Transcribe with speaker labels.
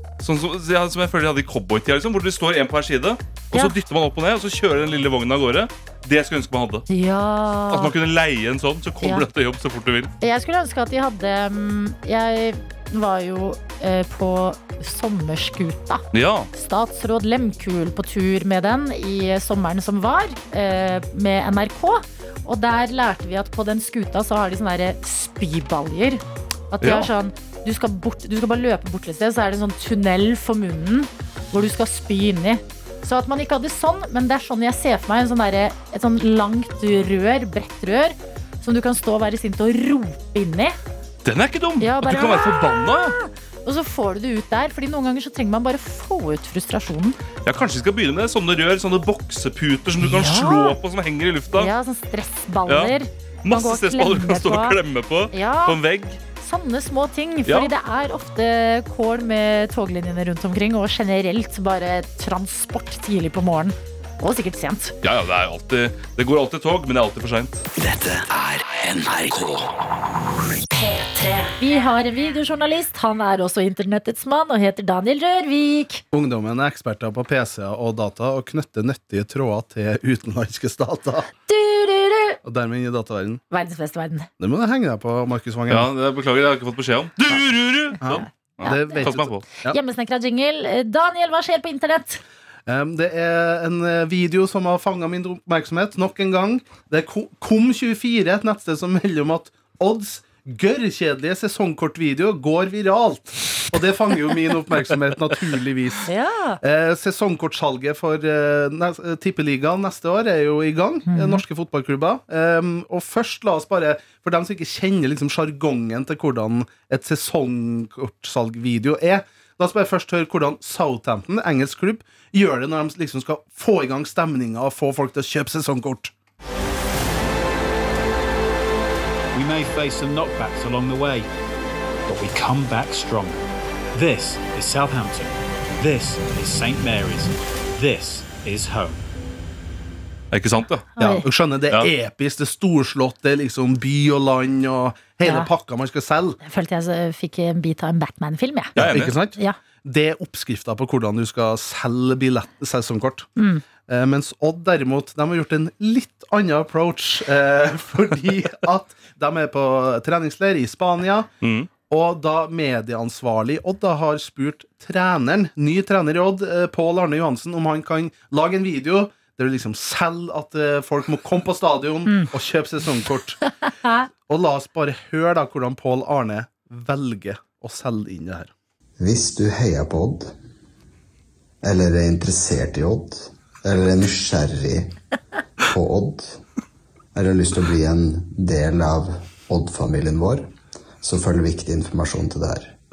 Speaker 1: Sånn som, ja, som jeg føler de hadde i cowboytida, liksom, hvor det står en på hver side, og
Speaker 2: Ja.
Speaker 1: så dytter man opp og ned, og så kjører den lille vogna av gårde. Det skulle jeg ønske man hadde. At man kunne leie en sånn, så kommer
Speaker 2: Ja.
Speaker 1: du til jobb så fort du vil.
Speaker 2: Jeg skulle ønske at de hadde mm, Jeg var jo eh, på sommerskuta.
Speaker 1: Ja,
Speaker 2: Statsråd Lemkul på tur med den i sommeren som var, eh, med NRK. Og der lærte vi at på den skuta så har de sånne der spybaljer. At de
Speaker 1: Ja.
Speaker 2: har sånn du skal, bort, du skal bare løpe bort til et sted, så er det en sånn tunnel for munnen hvor du skal spy inni. Så at man ikke hadde sånn, men det er sånn jeg ser for meg en sånn derre- et sånn langt rør, bredt rør, som du kan stå og være sint og rope inni.
Speaker 1: Den er ikke dum!
Speaker 2: Ja,
Speaker 1: At
Speaker 2: bare-
Speaker 1: du kan være forbanna. ja.
Speaker 2: Og så får du det ut der, Fordi noen ganger så trenger man bare få ut frustrasjonen.
Speaker 1: Ja, Kanskje vi skal begynne med sånne rør, sånne bokseputer som du kan
Speaker 2: Ja.
Speaker 1: slå på, som henger i lufta.
Speaker 2: Ja, sånn stressballer. man går
Speaker 1: Masse
Speaker 2: og
Speaker 1: stressballer du kan stå og klemme på.
Speaker 2: Ja,
Speaker 1: På en vegg.
Speaker 2: sånne små ting.
Speaker 1: Ja.
Speaker 2: Fordi det er ofte kål med toglinjene rundt omkring, og generelt bare transport tidlig på morgenen. Og sikkert sent.
Speaker 1: Ja, ja, det, er alltid, det går alltid tog, men det er alltid for seint.
Speaker 3: Dette er NRK.
Speaker 2: Vi har en videojournalist. Han er også internettets mann og heter Daniel Rørvik.
Speaker 4: Ungdommen er eksperter på PC-er og data og knytter nyttige tråder til utenlandske stater.
Speaker 2: Du, du, du.
Speaker 4: Og dermed inn i dataverdenen.
Speaker 2: Verdens beste verden.
Speaker 4: Det må du henge deg på, Markus Vangen.
Speaker 1: Ja, det beklager, jeg har ikke fått beskjed om. Du, du, du. Sånn.
Speaker 4: Det, vet
Speaker 1: Kast
Speaker 4: du.
Speaker 1: meg på.
Speaker 4: Ja.
Speaker 2: Hjemmesnekra jingle. Eh, Daniel, hva skjer på internett?
Speaker 4: Em, det er en eh, video som har fanga min oppmerksomhet nok en gang. Det er Ko- Kom24, et nettsted som melder om at odds gørrkjedelige sesongkortvideo går viralt. Og det fanger jo min oppmerksomhet, naturligvis.
Speaker 2: Ja.
Speaker 4: Eh, sesongkortsalget for eh, nes- eh, Tippeligaen neste år er jo i gang.
Speaker 2: Mhm.
Speaker 4: eh, Norske fotballklubber. Em, og først, la oss bare, for dem som ikke kjenner liksom sjargongen til hvordan et sesongkortsalgvideo er La oss bare først høre hvordan Southampton, engelsk klubb, gjør det når de liksom skal få i gang stemninga og få folk til å kjøpe sesongkort.
Speaker 5: We may face some knockbacks along the way, but we come back strong. This is Southampton. This is St Mary's. This is home.
Speaker 1: Er ikke sant, da?
Speaker 4: Ja,
Speaker 2: Oi.
Speaker 4: du skjønner, Det er
Speaker 1: Ja.
Speaker 4: episk, det er storslått, det er liksom by og land og hele
Speaker 2: Ja.
Speaker 4: pakka man skal selge.
Speaker 2: Jeg følte jeg så- fikk en bit av en Batman-film, jeg.
Speaker 1: Jeg er enig.
Speaker 4: Ikke sant?
Speaker 2: Ja.
Speaker 4: Det er oppskrifta på hvordan du skal selge billett, sesongkort. Eh, mens Odd derimot de har gjort en litt annen approach. Eh, fordi at de er på treningsleir i Spania.
Speaker 1: Mm.
Speaker 4: Og da medieansvarlig Odd da har spurt treneren, ny trener i Odd, eh, Pål Arne Johansen, om han kan lage en video der du liksom selger at eh, folk må komme på stadion og kjøpe sesongkort. og la oss bare høre da hvordan Pål Arne velger å selge inn det her.
Speaker 6: Hvis du heier på Odd, eller er interessert i Odd, eller er nysgjerrig på Odd, eller har lyst til å bli en del av Odd-familien vår, så følger viktig informasjon til det her.